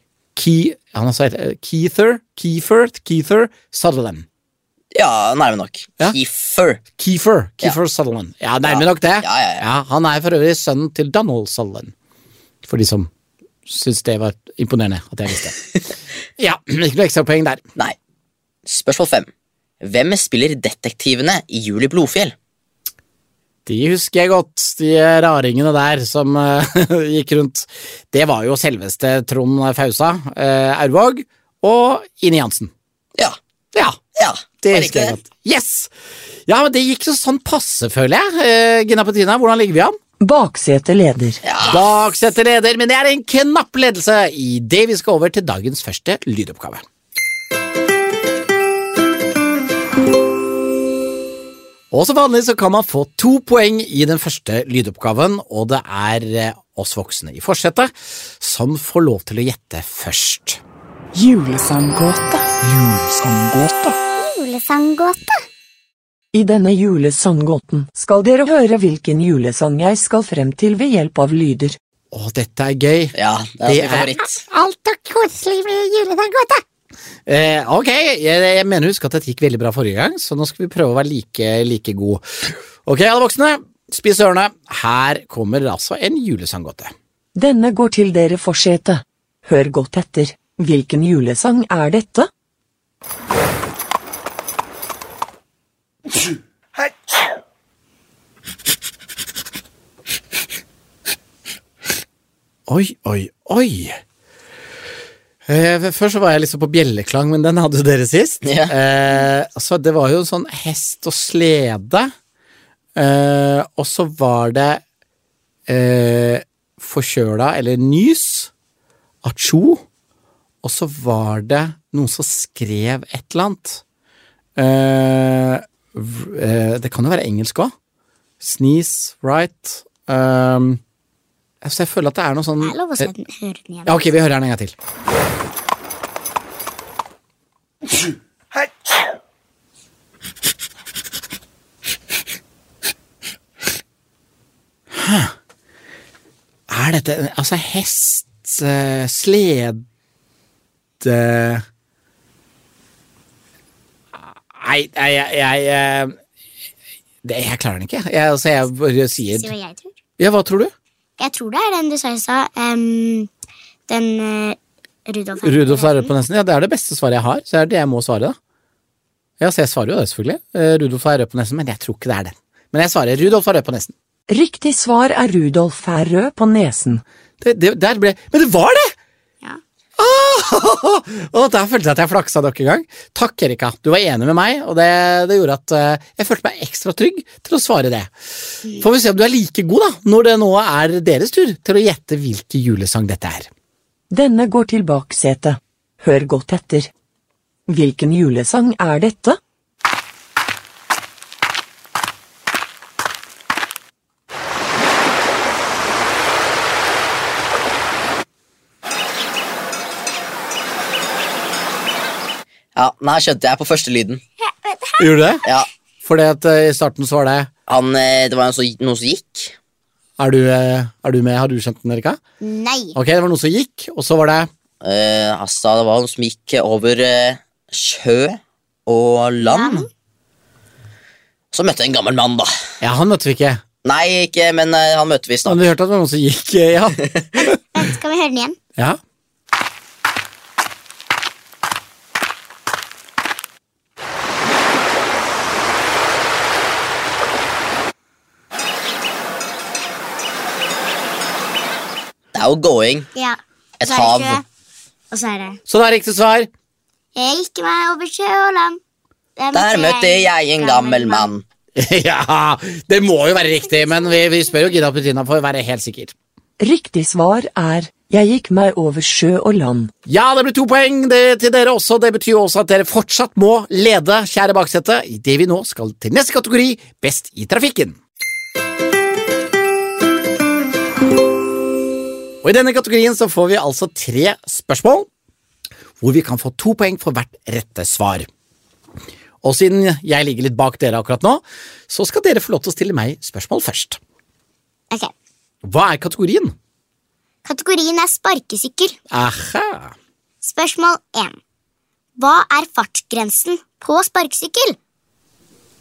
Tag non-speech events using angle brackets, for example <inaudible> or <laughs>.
Key, han altså heter, Keither, Keither, Keither Sutherland. Ja, nærme nok. Ja. Kiefer. Keefer, Keefer Sutherland. Ja, nærmer Ja. nok det. Ja, ja, ja. han er for øvrig sønnen til Donald Sutherland. For de som syns det var <laughs> imponerende at jeg visste det. ja, ikke noe ekstrapoeng der. Nei. Spørsmål fem. Hvem spiller detektivene i Juli Blodfjell? De husker jeg godt, de raringene der som eh, <laughs> gikk rundt. Det var jo selveste Trond Fausa eh, Aurvåg og Ine Jansen. Ja. Ja, ja. det var husker ikke jeg godt. Yes! Ja, men det gikk jo sånn passe, føler jeg. Eh, Gina Petrina, hvordan ligger vi an? Baksete leder. Dagsette leder, men det er en knapp ledelse idet vi skal over til dagens første lydoppgave. Og som vanlig så kan man få to poeng i den første lydoppgaven, og det er eh, oss voksne i forsetet som får lov til å gjette først. Julesanggåte. Julesanggåte. I denne julesanggåten skal dere høre hvilken julesang jeg skal frem til ved hjelp av lyder. Å, dette er gøy. Ja, det er Det min er- favoritt. Alt er koselig med julesanggåte. Eh, ok, jeg, jeg mener husk at dette gikk veldig bra forrige gang, så nå skal vi prøve å være like, like god. Ok, alle voksne, spis ørene. Her kommer altså en julesanggåte. Denne går til dere forsete. Hør godt etter. Hvilken julesang er dette? Oi, oi, oi. Eh, først så var jeg liksom på bjelleklang, men den hadde jo dere sist. Ja. Eh, så det var jo en sånn hest og slede. Eh, og så var det eh, forkjøla, eller nys. Atsjo. Og så var det noen som skrev et eller annet. Eh, v- eh, det kan jo være engelsk òg. Sneeze, right. Um, så jeg føler at det er noe sånn Det er lov å se den, høre den igjen. ja, ok, vi hører den en gang til. Hæ? Er dette Altså, hest, eh, slede Nei, nei, jeg, jeg, eh, det, jeg klarer den ikke. Jeg, altså, jeg bare Si sier hva jeg tror. Ja, hva tror du? Jeg tror det er den du sa i stad. em, den eh, Rudolf er- Rudolf er rød på nesen. Ja, det er det beste svaret jeg har, så det er det jeg må svare, da. Ja, så jeg svarer jo det, selvfølgelig. Eh, Rudolf er rød på nesen, men jeg tror ikke det er den. Men jeg svarer Rudolf er rød på nesen. Riktig svar er Rudolf er rød på nesen. Det, det, der ble Men det var det! Ja. Og der følte jeg at jeg flaksa nok en gang. Takk, Erika. Du var enig med meg, og det, det gjorde at eh, jeg følte meg ekstra trygg til å svare det. Får vi se om du er like god, da, når det nå er deres tur til å gjette hvilken julesang dette er. Denne går til baksetet. Hør godt etter. Hvilken julesang er dette? Ja, Nei, skjønte jeg på første lyden. Gjorde du det? Ja, Fordi at eh, i starten så var det han, eh, Det var en som- noen som gikk. Er du, eh, er du med? Har du skjønt den, Erika? Nei. Ok, det var noen som gikk, og så var det Eh, altså, det var noen som gikk over eh, sjø og land. Så møtte jeg en gammel mann, da. Ja, han møtte vi ikke. Nei, ikke, men eh, han møter Men vi snart. vi hørte at det var noen som gikk, eh, ja. Vent, Skal vi høre den igjen? ja. Det er jo going. Ja. Et Så er det hav. sjø, Og så er det Så det er riktig svar. <laughs> Jeg gikk meg over sjø og land. Der møtte jeg en gammel mann. ja, det må jo være riktig, men vi, vi spør jo Gina Petrina for å være helt sikker. Riktig svar er Jeg gikk meg over sjø og land. Ja, det blir to poeng det, til dere også. Det betyr jo også at dere fortsatt må lede, kjære baksete, idet vi nå skal til neste kategori, Best i trafikken. Og I denne kategorien så får vi altså tre spørsmål, hvor vi kan få to poeng for hvert rette svar. Og siden jeg ligger litt bak dere akkurat nå, så skal dere få lov til å stille meg spørsmål først. Ok, Hva er kategorien? Kategorien er sparkesykkel. Aha. Spørsmål 1. Hva er fartsgrensen på sparkesykkel?